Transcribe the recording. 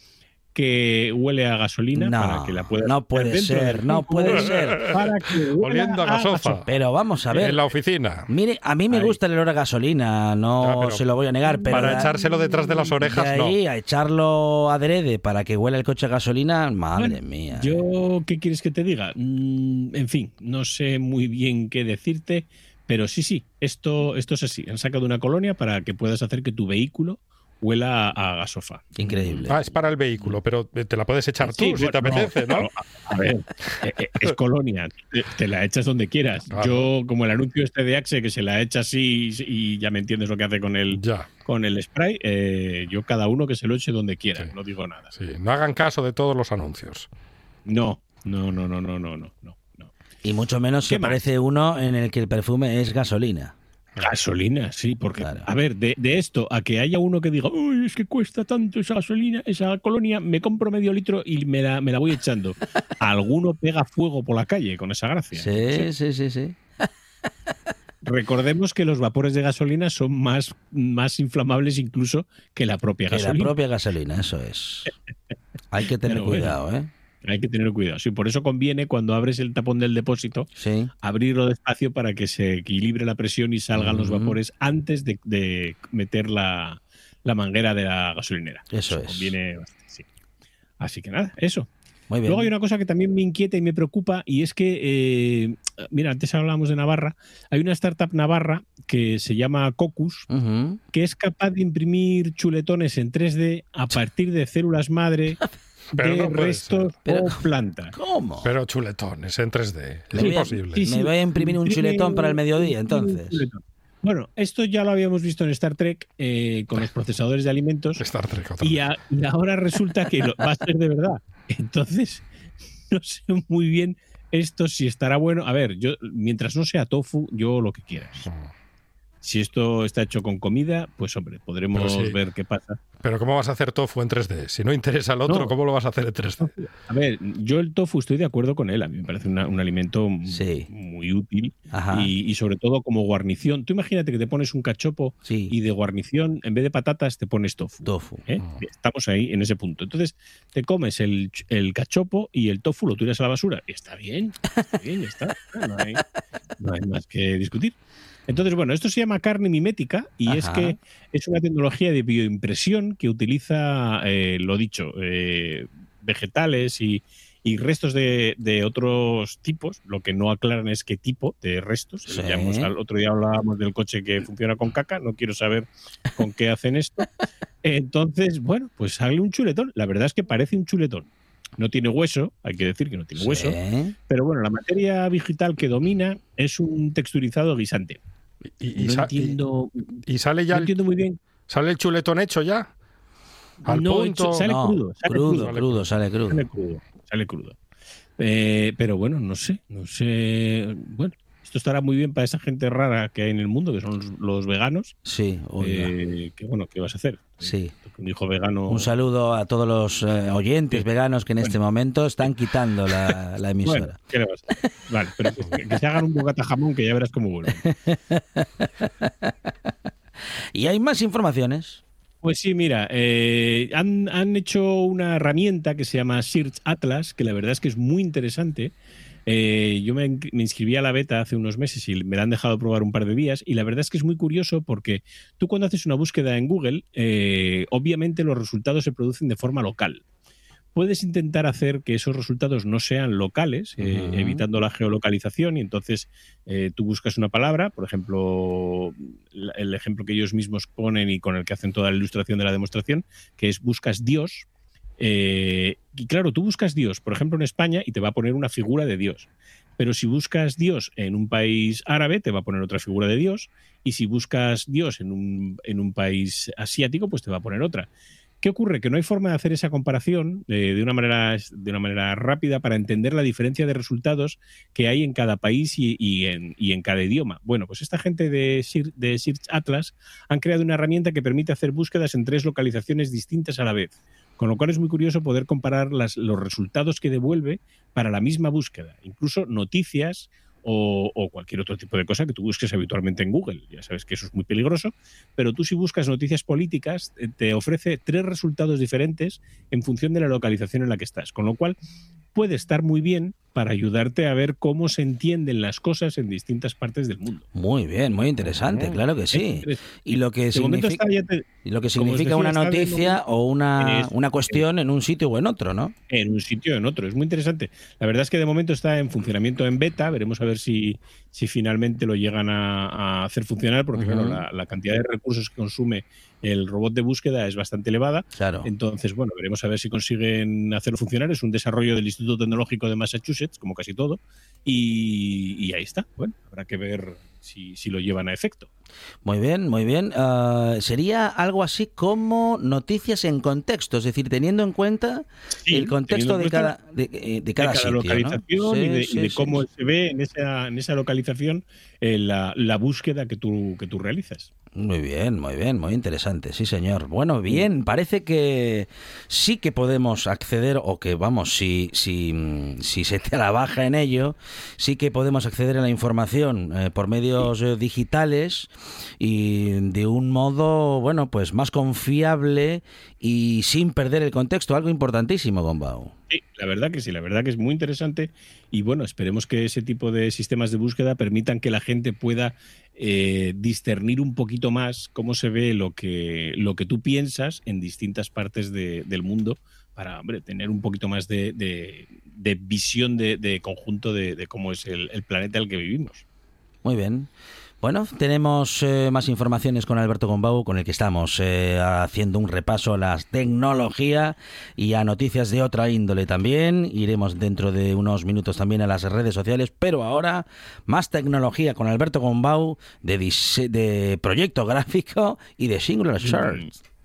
que huele a gasolina para No, que la puedas no puede meter dentro ser, del no vehículo puede ser. para que huela Oliendo a gasofa. Pero vamos ah, a En ver. la oficina. Mire, a mí me Ahí. Ah, gusta el olor a gasolina, Ya, no pero se lo voy a negar, pero Para de- echárselo detrás de las de orejas, no. ahí a echarlo adrede para que huela el coche a gasolina, madre Bueno, mía. Yo, ¿qué quieres que te diga? Mm, en fin, no sé muy bien qué decirte, pero sí, sí, esto, esto es así. Han sacado una colonia para que puedas hacer que tu vehículo huela a, a gasofa. Increíble. Ah, es para el vehículo, pero te la puedes echar tú Sí, si te bueno, apetece, ¿no? claro, A ver, eh, eh, es colonia, te, te la echas donde quieras. Claro. Yo, como el anuncio este de Axe, que se la echa así y, y ya me entiendes lo que hace con el, Ya. con el spray, eh, yo cada uno que se lo eche donde quiera, Sí. no digo nada. Sí, no hagan caso de todos los anuncios. No, no, no, no, no, no, no, no. no. Y mucho menos ¿Qué si más? aparece uno en el que el perfume es gasolina. Gasolina, sí, porque, Claro. a ver, de, de esto a que haya uno que diga, uy, es que cuesta tanto esa gasolina, esa colonia, me compro medio litro y me la, me la voy echando. Alguno pega fuego por la calle con esa gracia. Sí, sí, sí, sí. Recordemos que los vapores de gasolina son más, más inflamables incluso que la propia Que la gasolina. propia gasolina, eso es. Hay que tener Pero bueno. cuidado, ¿eh? Hay que tener cuidado. Sí, por eso conviene cuando abres el tapón del depósito Sí. abrirlo despacio para que se equilibre la presión y salgan los Ujú. vapores antes de, de meter la, la manguera de la gasolinera. Eso es. conviene bastante, sí. Así que nada, eso. Muy bien. Luego hay una cosa que también me inquieta y me preocupa y es que, eh, mira, antes hablábamos de Navarra, hay una startup navarra que se llama Cocus, Ujú. que es capaz de imprimir chuletones en 3D a partir de células madre Pero de no puede restos Pero- o plantas. ¿Cómo? Pero chuletones en 3D. Le Es voy a- imposible. sí, sí. Me voy a imprimir un Imprime- chuletón para el mediodía, imprime un entonces. chuletón. Bueno, esto ya lo habíamos visto en Star Trek eh, con los procesadores de alimentos Star Trek otra y, vez. a- y ahora resulta que lo- va a ser de verdad. Entonces, no sé muy bien esto si estará bueno. A ver, yo mientras no sea tofu, yo lo que quieras. Si esto está hecho con comida, pues hombre, podremos Pero sí. ver qué pasa. Pero ¿cómo vas a hacer tofu en 3D? Si no interesa al otro, No. ¿cómo lo vas a hacer en 3D? A ver, yo el tofu estoy de acuerdo con él. A mí me parece una- un alimento m- Sí. Ah. muy útil Ajá. y, y sobre todo como guarnición. Tú imagínate que te pones un cachopo sí. y de guarnición, en vez de patatas, te pones tofu. Tofu. ¿eh? Estamos ahí en ese punto. Entonces, te comes el, ch- el cachopo y el tofu lo tiras a la basura. Está bien, está bien, ya está. No hay, no hay más que discutir. Entonces, bueno, esto se llama carne mimética y es Ajá. que es una tecnología de bioimpresión que utiliza, eh, lo dicho, eh, vegetales y, y restos de, de otros tipos. Lo que no aclaran es qué tipo de restos. Sí. Ya hemos- al otro día hablábamos del coche que funciona con caca, no quiero saber con qué hacen esto. Entonces, bueno, pues sale un chuletón. La verdad es que parece un chuletón. No tiene hueso, hay que decir que no tiene hueso. Sí. Pero bueno, la materia vegetal que domina es un texturizado guisante. Y, y no sa- entiendo, y- y sale no ya el, entiendo muy bien. sale el chuletón hecho ya. Al No, punto. sale No, crudo, sale crudo, crudo, crudo, sale crudo. Sale crudo, sale crudo. Eh, pero bueno, no sé, no sé. Bueno, esto estará muy bien para esa gente rara que hay en el mundo, que son los, los veganos. Sí, oiga. Eh, que bueno, ¿qué vas a hacer? Sí. Un hijo vegano. Un saludo a todos los eh, oyentes veganos que en este momento están quitando la, la Bueno, emisora. ¿qué le vas a hacer? Vale, pero que, que se hagan un bocata jamón que ya verás cómo vuelve. Y hay más informaciones. Pues sí, mira, eh, han, han hecho una herramienta que se llama Search Atlas, que la verdad es que es muy interesante. Eh, yo me, in- me inscribí a la beta hace unos meses y me la han dejado probar un par de días y la verdad es que es muy curioso porque tú cuando haces una búsqueda en Google, eh, obviamente los resultados se producen de forma local. Puedes intentar hacer que esos resultados no sean locales, eh, Ujú. evitando la geolocalización y entonces eh, tú buscas una palabra, por ejemplo, la- el ejemplo que ellos mismos ponen y con el que hacen toda la ilustración de la demostración, que es buscas Dios. eh, y claro, tú buscas Dios, por ejemplo, en España, y te va a poner una figura de Dios. Pero si buscas Dios en un país árabe, te va a poner otra figura de Dios. Y si buscas Dios en un, en un país asiático, pues te va a poner otra. ¿Qué ocurre? Que no hay forma de hacer esa comparación eh, de, una manera, de una manera rápida para entender la diferencia de resultados que hay en cada país y, y en, y en cada idioma. Bueno, pues esta gente de, Sir- de Search Atlas han creado una herramienta que permite hacer búsquedas en tres localizaciones distintas a la vez, con lo cual es muy curioso poder comparar las- los resultados que devuelve para la misma búsqueda, incluso noticias. O, o cualquier otro tipo de cosa que tú busques habitualmente en Google. Ya sabes que eso es muy peligroso, pero tú si buscas noticias políticas eh, te ofrece tres resultados diferentes en función de la localización en la que estás, con lo cual puede estar muy bien para ayudarte a ver cómo se entienden las cosas en distintas partes del mundo. ¿eh? Muy bien, muy interesante, claro que sí. Entonces, Y lo que de momento significa, está ya te- y lo que como os significa decía, una está de noticia o una, es- una cuestión en un sitio o en otro, ¿no? en un sitio o en otro. Es muy interesante. La verdad es que de momento está en funcionamiento en beta. Veremos a ver si, si finalmente lo llegan a, a hacer funcionar, porque Ujú. claro, la, la cantidad de recursos que consume el robot de búsqueda es bastante elevada. Claro. Entonces, bueno, veremos a ver si consiguen hacerlo funcionar. Es un desarrollo del Instituto Tecnológico de Massachusetts, como casi todo. Y, y ahí está. Bueno, habrá que ver si, si lo llevan a efecto. Muy bien, muy bien. Ah, sería algo así como noticias en contexto, es decir, teniendo en cuenta Sí, el contexto teniendo de en cada, cuenta de, eh, de de cada, cada sitio. ¿no? localización Sí, y de, y sí, de sí, cómo sí. se ve en esa, en esa localización eh, la, la búsqueda que tú, que tú realizas. Muy bien, muy bien, muy interesante, sí señor. Bueno, bien, parece que sí que podemos acceder, o que vamos, si, si, mm, si se trabaja en ello, sí que podemos acceder a la información eh, por medios eh, digitales y de un modo, bueno, pues más confiable y sin perder el contexto, algo importantísimo, Gombau. Sí, la verdad que sí, la verdad que es muy interesante y bueno, esperemos que ese tipo de sistemas de búsqueda permitan que la gente pueda eh, discernir un poquito más cómo se ve lo que, lo que tú piensas en distintas partes de- del mundo para hombre, tener un poquito más de, de- de visión de, de conjunto de, de cómo es el, el planeta en el que vivimos. Muy bien. Bueno, tenemos eh, más informaciones con Alberto Gombau, con el que estamos eh, haciendo un repaso a la tecnología y a noticias de otra índole también. Iremos dentro de unos minutos también a las redes sociales, pero ahora más tecnología con Alberto Gombau de, dise- de proyecto gráfico y de Singular Search.